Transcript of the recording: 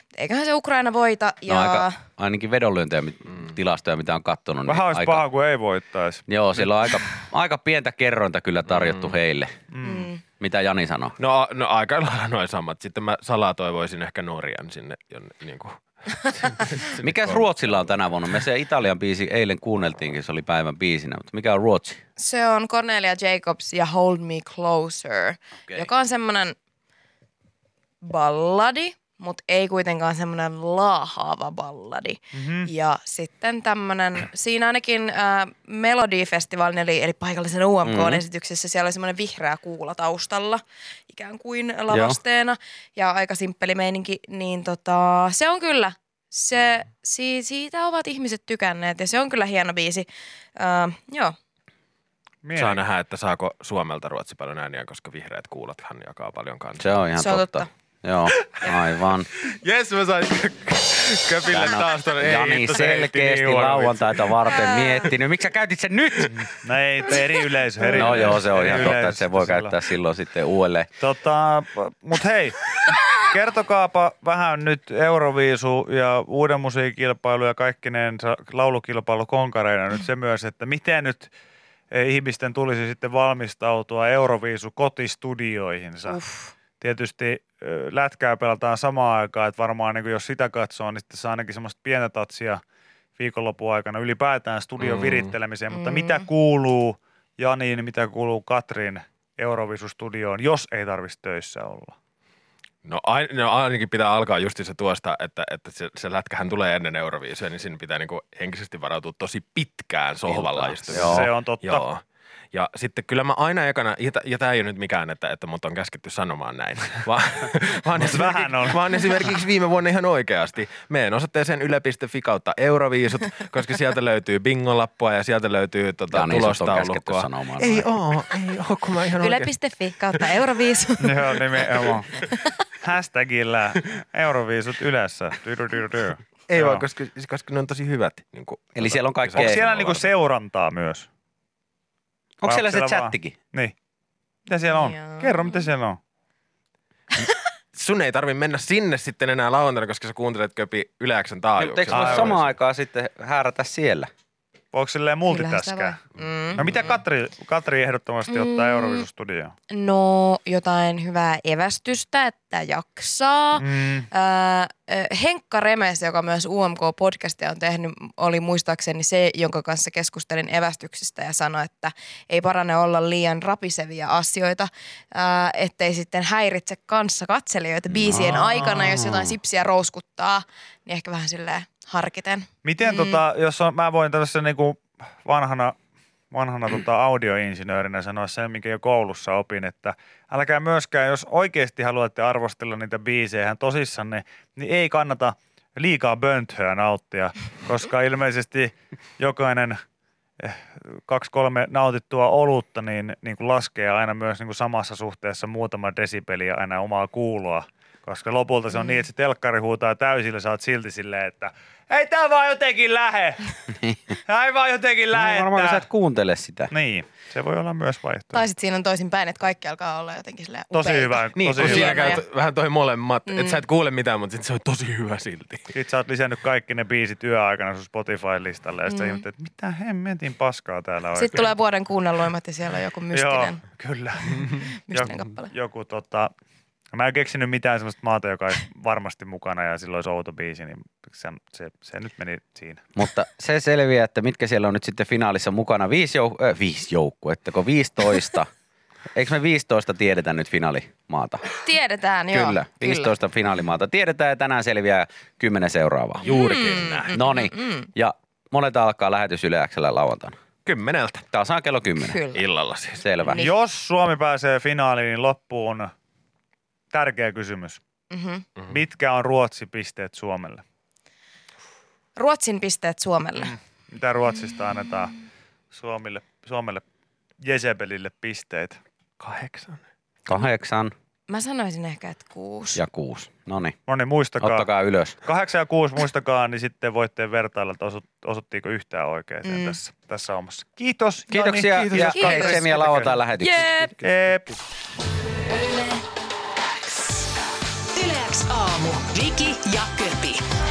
Eiköhän se Ukraina voita. Ja... No aika, ainakin vedonlyöntejä, mit- tilastoja, mitä on katsonut. Mm. Vähän niin olisi aika, paha, kun ei voittaisi. Joo, sillä on aika, aika pientä kerrointa kyllä tarjottu mm. heille. Mm. Mitä Jani sanoo? No, a- no aika lailla noin samat. Sitten mä salaa toivoisin ehkä Norjan sinne. jonne- Niin kuin, Mikäs Ruotsilla on tänä vuonna? Me se Italian biisi eilen kuunneltiinkin, se oli päivän biisinä, mutta mikä on Ruotsi? Se on Cornelia Jacobs ja Hold Me Closer, okay. joka on semmoinen balladi, mutta ei kuitenkaan semmoinen laahaava balladi. Mm-hmm. Ja sitten tämmöinen, siinä ainakin äh, Melodifestivaalin eli, eli paikallisen UMK-esityksessä siellä oli semmoinen vihreä kuula taustalla ikään kuin lavasteena ja aika simppeli meininki, niin tota, se on kyllä, se, si, siitä ovat ihmiset tykänneet ja se on kyllä hieno biisi. Äh, joo. saa nähdä, että saako Suomelta Ruotsi paljon ääniä, koska vihreät kuulathan jakaa paljon kansaa. Se on ihan Se on totta. totta. Joo, aivan. Jes, mä sain köpille taas ton. Ei, Jani hitto, se heitti selkeästi niin huono vitsi. lauantaita varten miettinyt. Miksi sä käytit sen nyt? No ei, te eri yleisö. Eri No yleisö, joo, se on eri ihan totta, yleisö että se voi silloin. käyttää silloin sitten uudelleen. Tota, mut hei, kertokaapa vähän nyt Euroviisu ja uuden musiikkilpailu ja kaikkineen laulukilpailu konkareina nyt se myös, että miten nyt eh, ihmisten tulisi sitten valmistautua Euroviisu kotistudioihinsa. Uff. Tietysti ö, lätkää pelataan samaan aikaan, että varmaan niin jos sitä katsoo, niin sitten saa ainakin semmoista pientä tatsia viikonlopun aikana ylipäätään studion Mm. mm. virittelemiseen. Mutta Mm. mm. mitä kuuluu Janiin, mitä kuuluu Katrin Euroviisustudioon, jos ei tarvitse töissä olla? No, ain, no ainakin pitää alkaa justi se tuosta, että, että se, se lätkähän tulee ennen Euroviisua, niin sinne pitää niinku henkisesti varautua tosi pitkään sohvalla Iltaan. istumiseen. Joo. Se on totta. Joo. Ja sitten kyllä mä aina ekana, ja tä- ja tämä ei ole nyt mikään, että, että mut on käsketty sanomaan näin, vaan, vaan, Mut vähän on. vaan esimerkiksi viime vuonna ihan oikeasti. Meen osoitteeseen yle.fi kautta euroviisut, koska sieltä löytyy bingolappua ja sieltä löytyy tota, Jani, sut on käsketty tulostaulukkoa. sanomaan Ei näin. oo, ei oo, kun mä ihan oikeasti. Yle.fi kautta euroviisu. Joo, nimenomaan. Hashtagillä Euroviisut yleensä. Ei Joo. vaan, koska, siis koska ne on tosi hyvät. Niin kuin, Eli siellä on kaikkea. Onko siellä niinku seurantaa myös? Onko siellä se siellä vaan- chattikin? Niin. Mitä siellä on? Joo. Kerro, mitä siellä on. Sun ei tarvi mennä sinne sitten enää lauantaina, koska sä kuuntelet köpi yläksän Niin, mutta taajuuksia. eikö voi Aivan. samaan aikaan sitten häärätä siellä? Voiko silleen multitaskää? Mm. No mitä Katri, Katri ehdottomasti ottaa Mm. Euroviisustudioon? No jotain hyvää evästystä, että jaksaa. Mm. Mm. Henkka Remes, joka myös UMK-podcastia on tehnyt, oli muistaakseni se, jonka kanssa keskustelin evästyksistä ja sanoi, että ei parane olla liian rapisevia asioita, ää, ettei sitten häiritse kanssa katselijoita biisien No. Aa. aikana, jos jotain sipsiä rouskuttaa, niin ehkä vähän silleen harkiten. Miten Mm. tota, jos on, mä voin tällaisen niinku vanhana, vanhana tota audioinsinöörinä sanoa sen, minkä jo koulussa opin, että älkää myöskään, jos oikeasti haluatte arvostella niitä biisejä ihan tosissanne, niin ei kannata liikaa bönthöä nauttia, koska ilmeisesti jokainen eh, kaksi-kolme nautittua olutta niin, niin kuin laskee aina myös niin kuin samassa suhteessa muutama desibeliä aina omaa kuuloa. Koska lopulta Mm. se on niin, että se telkkari huutaa täysillä, sä oot silti silleen, että ei tää vaan jotenkin lähe. Ei vaan jotenkin No, Varmaan sä lähettää. et kuuntele sitä. No. Niin, se voi olla myös vaihtoehto. Tai sitten siinä on toisin päin, että kaikki alkaa olla jotenkin silleen Tosi upeita. hyvä, Niin, tosi kun hyvä. siinä käy Ja- t- vähän toi molemmat, mm. että sä et kuule mitään, mutta sit se on tosi hyvä silti. Sitten sä oot lisännyt kaikki ne biisit työaikana sun Spotify-listalle ja sitten mm. että mitä hemmetin paskaa täällä oikein. Sitten tulee vuoden kuunnelluimmat ja siellä on joku mystinen, Joo, kyllä. mystinen joku, kappale. joku tota, mä en keksinyt mitään sellaista maata, joka olisi varmasti mukana ja silloin olisi outo biisi, niin se, se, se nyt meni siinä. Mutta se selviää, että mitkä siellä on nyt sitten finaalissa mukana. Viisi, jou- äh, viisi joukkuetta, kun 15. Eikö me 15 tiedetä nyt finaalimaata? Tiedetään, joo. kyllä, 15 finaalimaata. Tiedetään ja tänään selviää 10 seuraavaa. Juurikin mm. näin. No niin, ja monet alkaa lähetys Yle Xllä lauantaina. Kymmeneltä. Taas on kello 10. Kyllä. kyllä. Illalla siis. Selvä. Niin. Jos Suomi pääsee finaaliin, niin loppuun tärkeä kysymys. Mm-hmm. Mm-hmm. Mitkä on Ruotsi-pisteet Suomelle? Ruotsin pisteet Suomelle. Mm. Mitä Ruotsista annetaan Suomille, Suomelle Jezebelille pisteet? Kahdeksan. Kahdeksan. Mä sanoisin ehkä, että kuusi. ja kuusi. No niin, No niin, muistakaa. ottakaa ylös. Kahdeksan ja kuusi muistakaa, niin sitten voitte vertailla, että osu, osuttiinko yhtään oikein mm. tässä, tässä omassa. Kiitos. Kiitoksia Jani, ja Kiitos. hei, Semiä lauantain lähetyksessä. Jep. Eep. Yle X. Yle X aamu. Viki ja Köpi.